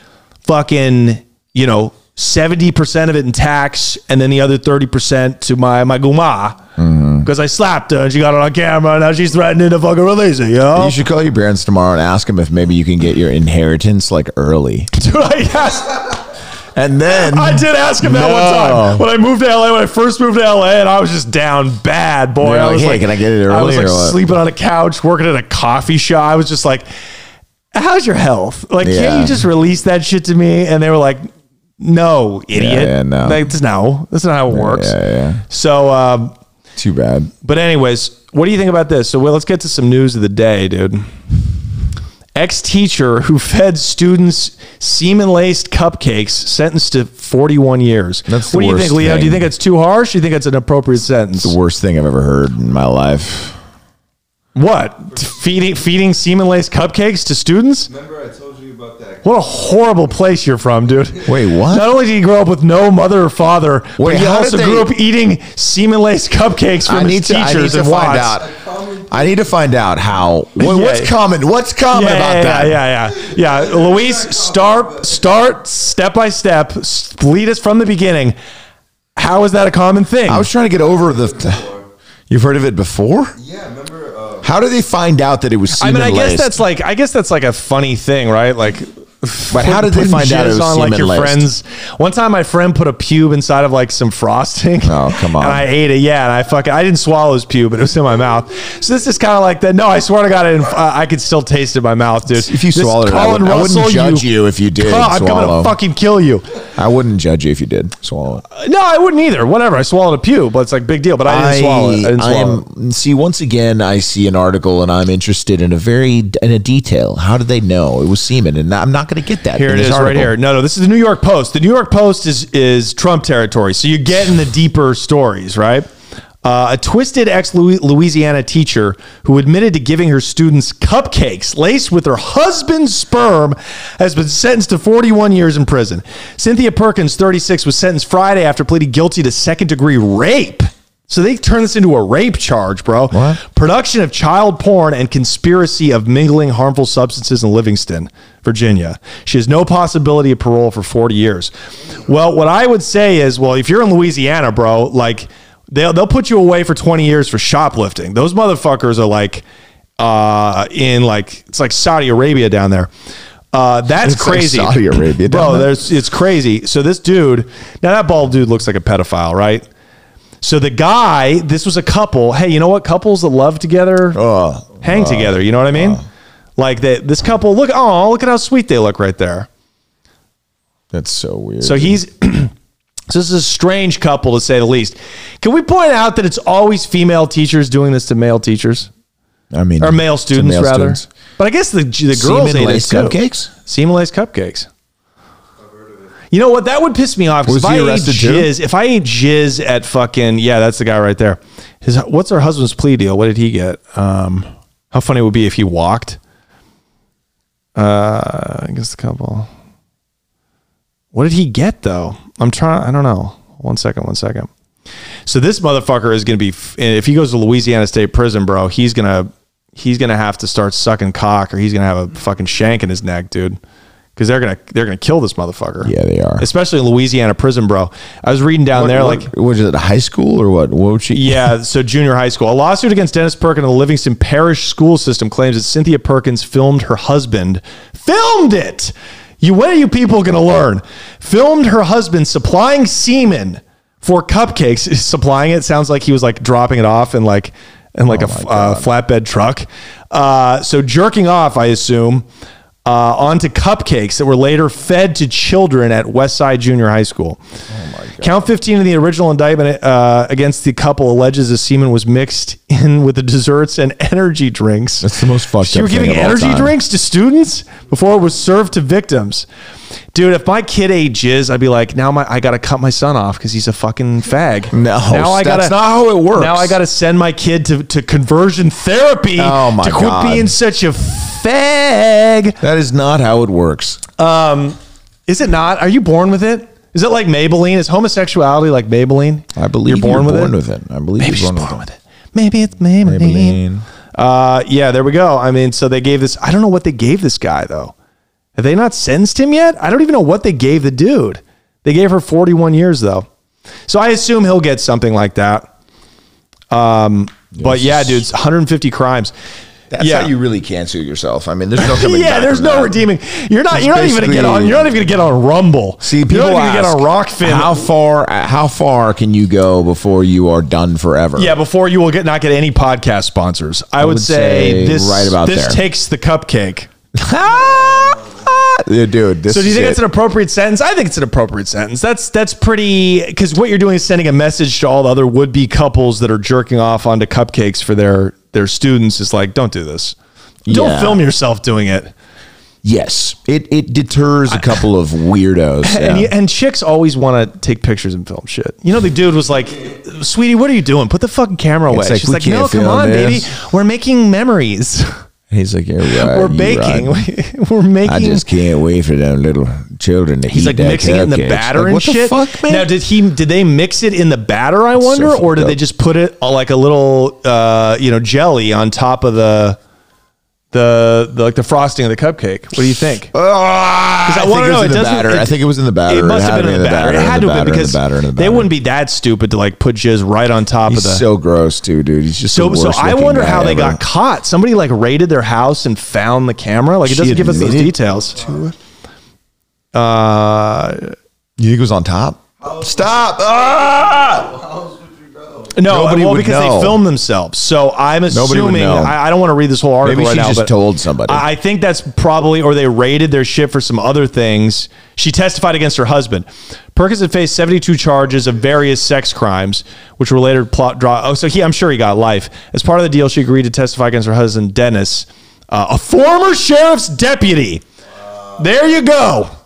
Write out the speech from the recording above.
fucking you know. 70% of it in tax and then the other 30% to my my guma because I slapped her and she got it on camera. and Now she's threatening to fucking release it, yo. You should call your parents tomorrow and ask them if maybe you can get your inheritance like early. Dude, I asked. And then I did ask him that No. one time when I moved to LA. When I first moved to LA, and I was just down bad, boy. You're I like, was "Hey, like, can I get it I was early like or what?" sleeping on a couch, working at a coffee shop. I was just like, "How's your health? Like, Yeah. can't you just release that shit to me?" And they were like, "No, idiot. yeah, no. Like, that's- no, that's not how it works." yeah, yeah. So, um, Too bad. but anyways, what do you think about this? So well, let's get to some news of the day, dude. Ex teacher who fed students semen laced cupcakes sentenced to 41 years. That's the what do you worst think, Leo? Do you thing. think it's too harsh? Do you think it's an appropriate sentence? Worst thing I've ever heard in my life. What feeding feeding semen laced cupcakes to students? Remember, I told you about that. What a horrible place you're from, dude. Wait, what? Not only did he grow up with no mother or father, Wait, but he how also did they- grew up eating semen laced cupcakes from I his need to, teachers I need to and find Watts. out. I need to find out how. What, Yeah. What's common? What's common yeah, about yeah, that? Yeah, yeah, yeah, yeah. Luis, start, start step by step. s- Lead us from the beginning. How is that a common thing? I was trying to get over the. You've heard of it before? Yeah, remember. Uh, How did they find out that it was I semen mean, I guess laced? that's like, I guess that's like a funny thing, right? Like, But how did they putting find out it jizz was on like your friends? semen-laced? One time, my friend put a pube inside of like some frosting. Oh, come on. And I ate it. Yeah, and I fucking I didn't swallow his pube, but it was in my mouth. So this is kind of like that. No, I swear to God, I, didn't, uh, I I could still taste it in my mouth, dude. If you This swallowed it, I Colin wouldn't- I wouldn't Russell, judge you if you did Oh, I'm swallow. gonna fucking kill you. I wouldn't judge you if you did swallow it. No, I wouldn't either. Whatever. I swallowed a pube, but it's like big deal. But I didn't swallow it. I didn't swallow it. am see once again. I see an article and I'm interested in a very in a detail. How did they know it was semen? And I'm not going to get that. Here in it this is, right article. here. No, no, this is the New York Post. The New York Post is is Trump territory, so you get in the deeper stories, right? Uh, a twisted ex Louisiana teacher who admitted to giving her students cupcakes laced with her husband's sperm has been sentenced to 41 years in prison. Cynthia Perkins, 36, was sentenced Friday after pleading guilty to second degree rape. So they turned this into a rape charge, bro. What? Production of child porn and conspiracy of mingling harmful substances in Livingston, Virginia. She has no possibility of parole for 40 years. Well, what I would say is, well, if you're in Louisiana, bro, like they'll, they'll put you away for 20 years for shoplifting. Those motherfuckers are like uh, in like, it's like Saudi Arabia down there. Uh, that's It's like crazy. Saudi Arabia down bro. there. There's it's crazy. So this dude, now that bald dude looks like a pedophile, right? So the guy, this was a couple. Hey, you know what? Couples that love together Oh, hang together. You know what I mean? like that. This couple, look. Oh, look at how sweet they look right there. that's so weird. So he's. so this is a strange couple to say the least. Can we point out that it's always female teachers doing this to male teachers I mean, or male to students male rather? students. But I guess the the girls ate it Semen-laced too. cupcakes? Semen laced cupcakes. You know what? That would piss me off. 'cause Was if he I ate arrested too? jizz, if I ate jizz at fucking yeah, that's the guy right there. His what's her husband's plea deal? What did he get? Um, how funny it would be if he walked. Uh, I guess the couple. What did he get though? I'm trying. I don't know. One second. One second. So this motherfucker is going to be f- if he goes to Louisiana State Prison, bro. He's gonna he's gonna have to start sucking cock, or he's gonna have a fucking shank in his neck, dude. Because they're gonna they're gonna kill this motherfucker. Yeah, they are. Especially in Louisiana prison, bro. I was reading down there like what, was it high school or what? What would she? yeah, so junior high school. A lawsuit against Dennis Perkins and the Livingston Parish School System claims that Cynthia Perkins filmed her husband. Filmed it! You, when are you people going to learn? Filmed her husband supplying semen for cupcakes. Supplying it sounds like he was like dropping it off in like in like a f- uh, flatbed truck. Uh, so jerking off, I assume, uh, onto cupcakes that were later fed to children at Westside Junior High School. Oh Count 15 of the original indictment uh, against the couple alleges the semen was mixed in with the desserts and energy drinks. That's the most fucked You up were giving thing of all energy time. drinks to students before it was served to victims. Dude, if my kid ate jizz, I'd be like, now my I gotta cut my son off because he's a fucking fag. No, now I that's gotta, not how it works. Now I gotta send my kid to, to conversion therapy Oh my to quit God. being such a fag. That is not how it works. Is it not? Are you born with it? Is it like Maybelline? Is homosexuality like Maybelline? I believe you're born, with, it? I believe Maybe she's you're born with it. Maybe it's Maybelline. Maybelline. Uh, yeah, there we go. I mean, so they gave this. I don't know what they gave this guy though. Have they not sentenced him yet? I don't even know what they gave the dude. They gave her 41 years though, so I assume he'll get something like that. Um, but yeah, dude, it's 150 crimes. That's Yeah. how you really cancel yourself. I mean, there's no coming Yeah, back there's from no that. redeeming. You're not. It's You're not even gonna get on. basically- You're not even gonna get on Rumble. See, people you're not even ask, gonna get on Rockfin. How far? How far can you go before you are done forever? yeah, before you will get not get any podcast sponsors. I, would, would say, say this right about this there. takes the cupcake. Yeah, dude. This So do you is think it. it's an appropriate sentence? I think it's an appropriate sentence. That's that's pretty because what you're doing is sending a message to all the other would be couples that are jerking off onto cupcakes for their their students. Is like, don't do this. Don't Yeah. film yourself doing it. yes? It it deters a couple of weirdos. And, yeah. you, and chicks always want to take pictures and film shit. You know, the dude was like, "Sweetie, what are you doing? Put the fucking camera away." It's like, She's "We like, "No, can't come film on, this." baby. We're making memories. He's like, you're right, We're you're baking. right. We're making." I just can't wait for them little children to He's eat like that mixing it in the cupcakes. batter Like, and what the shit. fuck, man? Now, did he? Did they mix it in the batter? I wonder, fucked or did they up. just put it all like a little, uh, you know, jelly on top of the, the, the like the frosting of the cupcake? What do you think? Ah, I I, wanna think it know, was it in the doesn't- batter. it- I think it was in the batter. It must had have been to in the batter. It had in to the have been batter, in the because batter, in the they batter. wouldn't be that stupid to like put jizz right on top of He's the. so gross too, dude. He's just So, The so worst I looking wonder guy how they ever. got caught. Somebody like raided their house and found the camera. Like it She doesn't give us those admitted details. You think it was on top? Stop! Ah! How else would you know? No, Nobody well, would because know. they filmed themselves. So I'm Nobody would assuming know. I, I don't want to read this whole article Maybe right she now. just but told somebody. I, I think that's probably, or they raided their shit for some other things. She testified against her husband. Perkins had faced 72 charges of various sex crimes, which were later plot draw. Oh, so he, I'm sure he got life. As part of the deal, she agreed to testify against her husband Dennis, uh, a former sheriff's deputy. There you go.